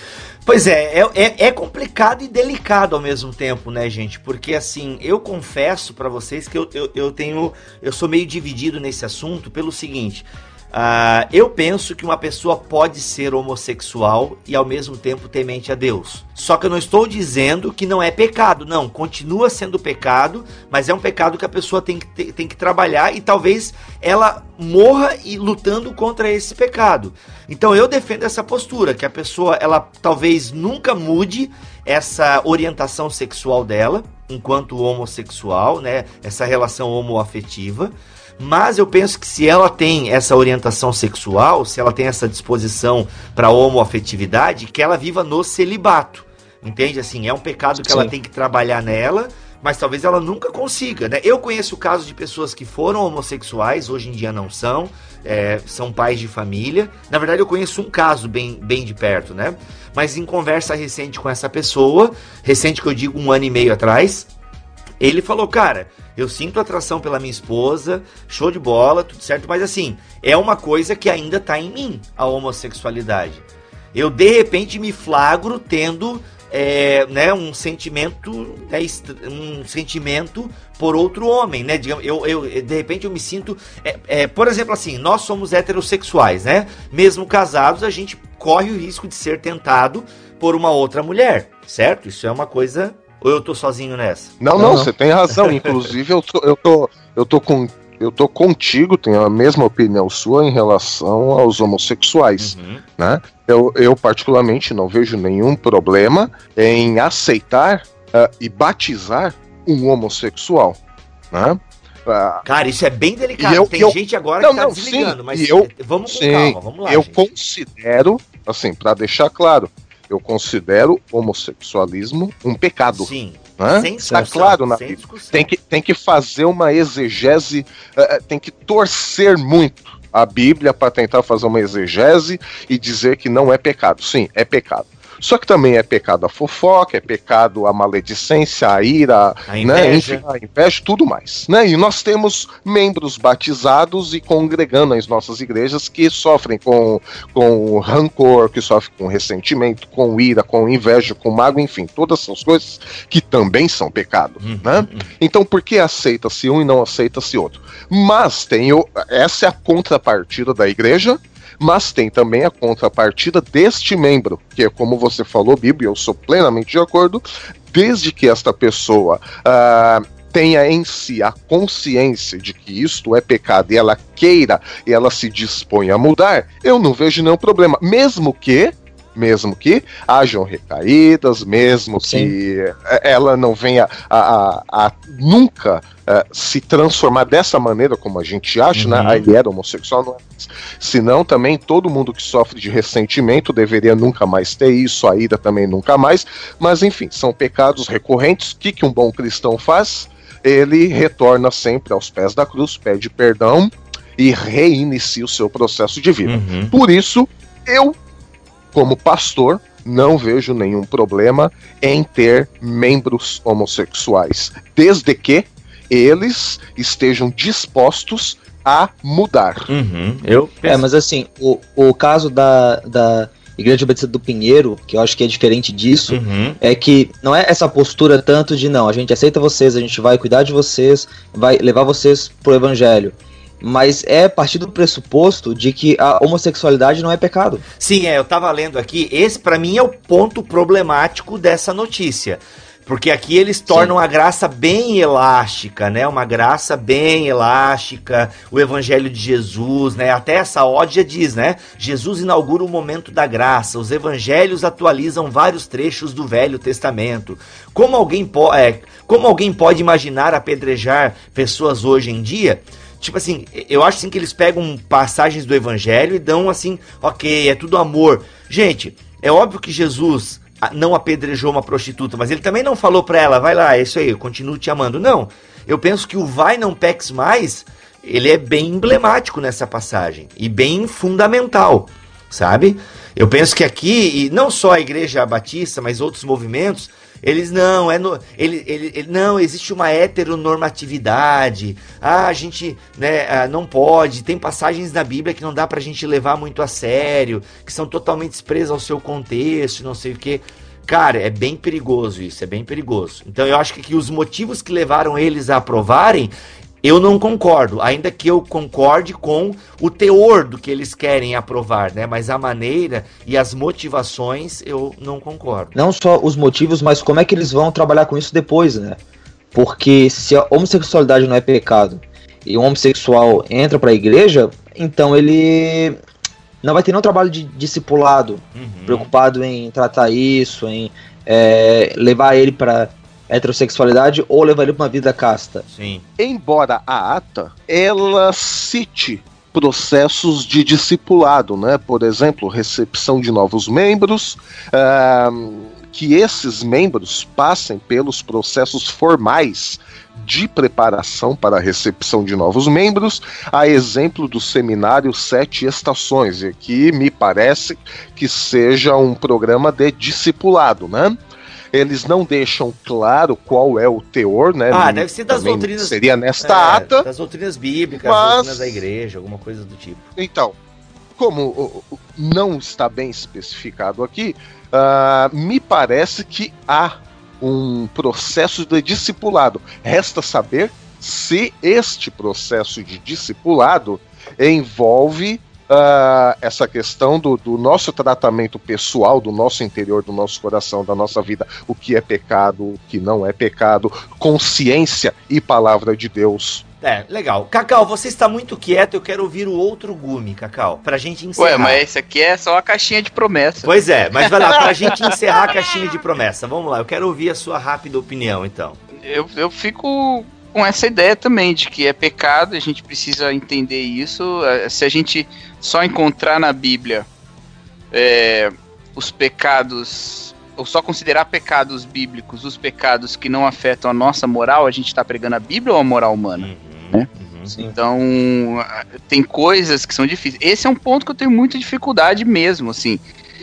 Pois é, é, é, é, complicado e delicado ao mesmo tempo, né, gente? Porque assim, eu confesso para vocês que eu, eu, eu tenho. Eu sou meio dividido nesse assunto pelo seguinte. Uh, eu penso que uma pessoa pode ser homossexual e ao mesmo tempo temente a Deus. Só que eu não estou dizendo que não é pecado, não. Continua sendo pecado, mas é um pecado que a pessoa tem que, tem que trabalhar e talvez ela morra e lutando contra esse pecado. Então eu defendo essa postura, que a pessoa ela talvez nunca mude essa orientação sexual dela enquanto homossexual, né? Essa relação homoafetiva mas eu penso que se ela tem essa orientação sexual, se ela tem essa disposição para homoafetividade, que ela viva no celibato. Entende? Assim, é um pecado que Sim. ela tem que trabalhar nela, mas talvez ela nunca consiga, né? Eu conheço casos de pessoas que foram homossexuais, hoje em dia não são, é, são pais de família. Na verdade, eu conheço um caso bem, bem de perto, né? Mas em conversa recente com essa pessoa, recente que eu digo um ano e meio atrás, ele falou, cara, eu sinto atração pela minha esposa, show de bola, tudo certo, mas assim, é uma coisa que ainda tá em mim, a homossexualidade. Eu de repente me flagro tendo é, né, um sentimento, é, um sentimento por outro homem, né? Digamos, eu, eu, de repente eu me sinto, é, é, por exemplo, assim, nós somos heterossexuais, né? Mesmo casados, a gente corre o risco de ser tentado por uma outra mulher, certo? Isso é uma coisa ou eu tô sozinho nessa? Não, não, você tem razão. Inclusive, eu tô, eu tô, eu tô com. Eu tô contigo, tenho a mesma opinião sua em relação aos homossexuais, uhum. né? Eu, eu particularmente não vejo nenhum problema em aceitar uh, e batizar um homossexual, né? Uh, Cara, isso é bem delicado. Eu, Tem eu, gente agora não, que tá não, desligando, sim, mas eu, vamos com sim, calma, vamos lá. Eu gente. considero, assim, para deixar claro, eu considero homossexualismo um pecado. Sim. Né? Sem Está claro na Bíblia. Tem que, tem que fazer uma exegese, uh, tem que torcer muito a Bíblia para tentar fazer uma exegese e dizer que não é pecado. Sim, é pecado. Só que também é pecado a fofoca, é pecado a maledicência, a ira, a né? inveja, né? A inveja tudo mais. Né? E nós temos membros batizados e congregando nas nossas igrejas que sofrem com, com rancor, que sofrem com ressentimento, com ira, com inveja, com mágoa, enfim, todas essas coisas que também são pecado. Uhum, né? Uhum. Então por que aceita-se um e não aceita-se outro? Mas tem o, essa é a contrapartida da igreja mas tem também a contrapartida deste membro, que é como você falou, Bíblia, eu sou plenamente de acordo, desde que esta pessoa uh, tenha em si a consciência de que isto é pecado e ela queira e ela se dispõe a mudar, eu não vejo nenhum problema. Mesmo que mesmo que hajam recaídas, mesmo Sim. que ela não venha a, a, a nunca uh, se transformar dessa maneira como a gente acha, né? uhum. né? Ele era homossexual, não é? Senão também todo mundo que sofre de ressentimento deveria nunca mais ter isso, a ira também nunca mais. Mas enfim, são pecados recorrentes. O que, que um bom cristão faz? Ele retorna sempre aos pés da cruz, pede perdão e reinicia o seu processo de vida. Uhum. Por isso, eu como pastor, não vejo nenhum problema em ter membros homossexuais, desde que eles estejam dispostos a mudar. Uhum, eu É, mas assim, o, o caso da, da Igreja Batista do Pinheiro, que eu acho que é diferente disso, uhum. é que não é essa postura tanto de não, a gente aceita vocês, a gente vai cuidar de vocês, vai levar vocês pro evangelho mas é a partir do pressuposto de que a homossexualidade não é pecado. Sim, é, eu tava lendo aqui, esse para mim é o ponto problemático dessa notícia. Porque aqui eles tornam Sim. a graça bem elástica, né? Uma graça bem elástica, o evangelho de Jesus, né? Até essa ódia diz, né? Jesus inaugura o momento da graça. Os evangelhos atualizam vários trechos do Velho Testamento. Como alguém, é, como alguém pode imaginar apedrejar pessoas hoje em dia? Tipo assim, eu acho assim que eles pegam passagens do evangelho e dão assim, ok, é tudo amor. Gente, é óbvio que Jesus não apedrejou uma prostituta, mas ele também não falou pra ela, vai lá, é isso aí, eu continuo te amando. Não, eu penso que o vai não peques mais, ele é bem emblemático nessa passagem e bem fundamental, sabe? Eu penso que aqui, e não só a igreja batista, mas outros movimentos, eles não, é no, ele, ele, ele, não, existe uma heteronormatividade. Ah, a gente né, ah, não pode. Tem passagens na Bíblia que não dá pra gente levar muito a sério, que são totalmente expressas ao seu contexto, não sei o que. Cara, é bem perigoso isso, é bem perigoso. Então eu acho que, que os motivos que levaram eles a aprovarem eu não concordo, ainda que eu concorde com o teor do que eles querem aprovar, né? Mas a maneira e as motivações eu não concordo. Não só os motivos, mas como é que eles vão trabalhar com isso depois, né? Porque se a homossexualidade não é pecado e um homossexual entra para a igreja, então ele não vai ter nenhum trabalho de discipulado, uhum. preocupado em tratar isso, em é, levar ele para heterossexualidade ou levaria para uma vida casta. Sim. Embora a ata ela cite processos de discipulado, né? Por exemplo, recepção de novos membros, uh, que esses membros passem pelos processos formais de preparação para a recepção de novos membros, a exemplo do seminário Sete Estações, e que me parece que seja um programa de discipulado, né? Eles não deixam claro qual é o teor, né? Ah, deve ser das doutrinas. Seria nesta é, ata. Das doutrinas bíblicas, mas... das doutrinas da igreja, alguma coisa do tipo. Então, como não está bem especificado aqui, uh, me parece que há um processo de discipulado. Resta saber se este processo de discipulado envolve uh, essa questão do, do, nosso tratamento pessoal, do nosso interior, do nosso coração, da nossa vida, o que é pecado, o que não é pecado, consciência e palavra de Deus. É, legal. Cacau, você está muito quieto, eu quero ouvir o outro gume, Cacau, pra gente encerrar. Ué, mas esse aqui é só a caixinha de promessa. Pois é, mas vai lá, pra gente encerrar a caixinha de promessa. Vamos lá, eu quero ouvir a sua rápida opinião, então. Eu, eu fico com essa ideia também de que é pecado, a gente precisa entender isso. É, se a gente só encontrar na Bíblia é, os pecados, ou só considerar pecados bíblicos os pecados que não afetam a nossa moral, a gente está pregando a Bíblia ou a moral humana? Uhum, né? Uhum, então, tem coisas que são difíceis. Esse é um ponto que eu tenho muita dificuldade mesmo, assim.